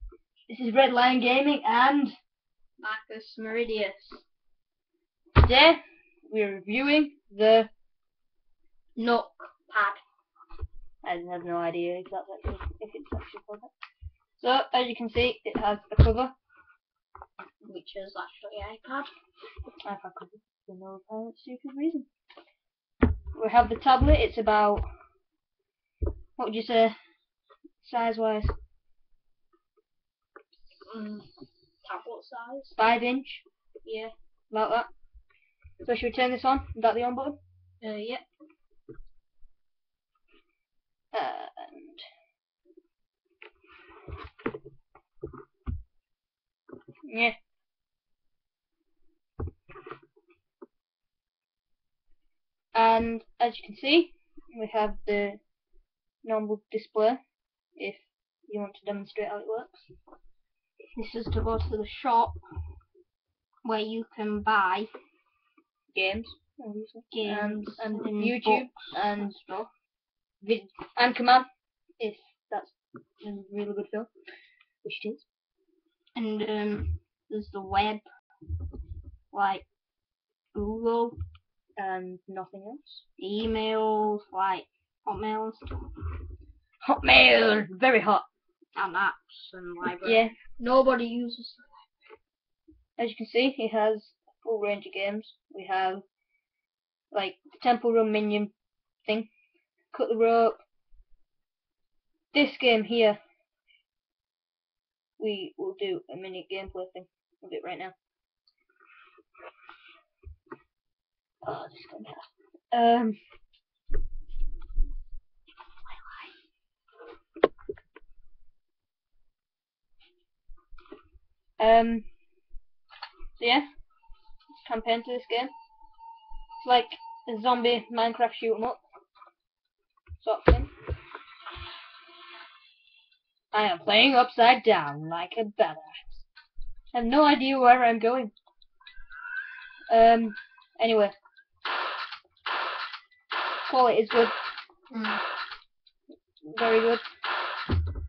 This is Red Lion Gaming, and Marcus Meridius. today we're reviewing the. Nook pad. I have no idea if that's actually if it's actually called that. So as you can see, it has a cover. Which is actually an iPad. iPad cover for no apparent stupid reason. We have the tablet. It's about what would you say, size wise? Mm, tablet size. Five inch, Yeah. about that. So should we turn this on? Is that the on button? Uh, yeah. and yeah. And as you can see, we have the normal display if you want to demonstrate how it works. This is to go to the shop where you can buy Games, games and, and and YouTube and stuff. vid- and Command if that's a really good film, which it is. And um, there's the web, like Google, And nothing else. emails, like Hotmail and stuff, Hotmail, very hot. and apps and library. Yeah, Nobody uses as you can see, it has a full range of games. We have like Temple Run Minion thing, Cut the Rope. This game here, we will do a mini gameplay thing of it right now. Oh, this is. Um. Um, so yeah, campaign to this game. It's like a zombie Minecraft shoot 'em up sort of thing. I am playing upside down like a badass. I have no idea where I'm going. Um, anyway. Quality is good, Mm. very good.